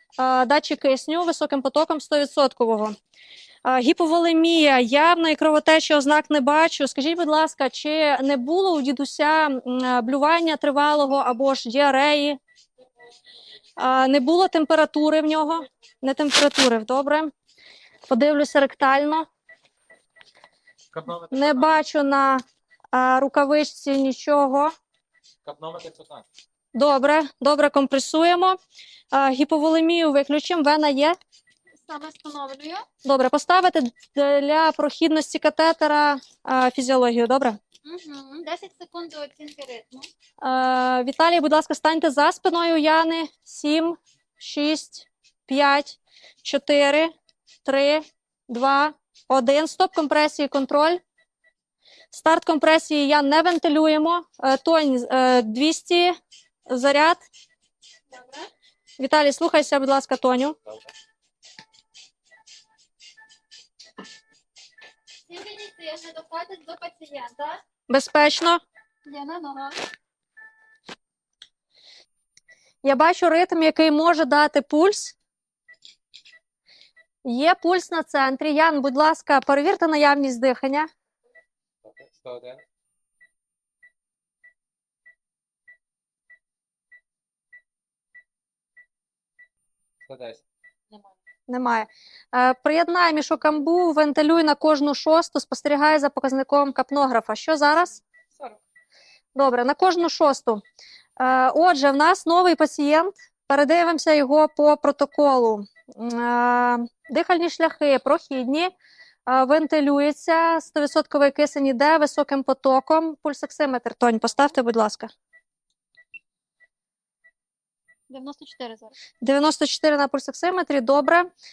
датчик кисню високим потоком 100%. Е, гіповолемія, явної кровотечі ознак не бачу. Скажіть, будь ласка, чи не було у дідуся блювання тривалого або ж діареї? Не було температури в нього? Не температури, добре. Подивлюся ректально. Не бачу на рукавичці нічого. Капнометр 15. Добре, добре, компресуємо. А, гіповолемію виключимо. Вена є. Саме встановлюю. Добре, поставити для прохідності катетера а, фізіологію. Добре. Угу. 10 секунд до оцінки ритму. А, Віталій, будь ласка, станьте за спиною Яни. 7, 6, 5, 4, 3, 2, 1. Стоп компресії, контроль. Старт компресії я не вентилюємо. Е, Тонь е, 200 заряд. Добре. Віталій, слухайся, будь ласка, Тоню. Підійти, не доходить до пацієнта. Безпечно. Ліна, нога. Я бачу ритм, який може дати пульс. Є пульс на центрі. Ян, будь ласка, перевірте наявність дихання. 101. Сто десять. Немає. Е, приєднай мішокамбу, вентилюй на кожну шосту, спостерігай за показником капнографа. Що зараз? 40. Добре, на кожну шосту. Е, отже, в нас новий пацієнт. Передивимося його по протоколу. Е, дихальні шляхи прохідні, вентилюється, 100% кисень іде високим потоком. Пульсоксиметр. Тонь, поставте, будь ласка. 94 зараз. 94 на пульсоксиметрі, добре.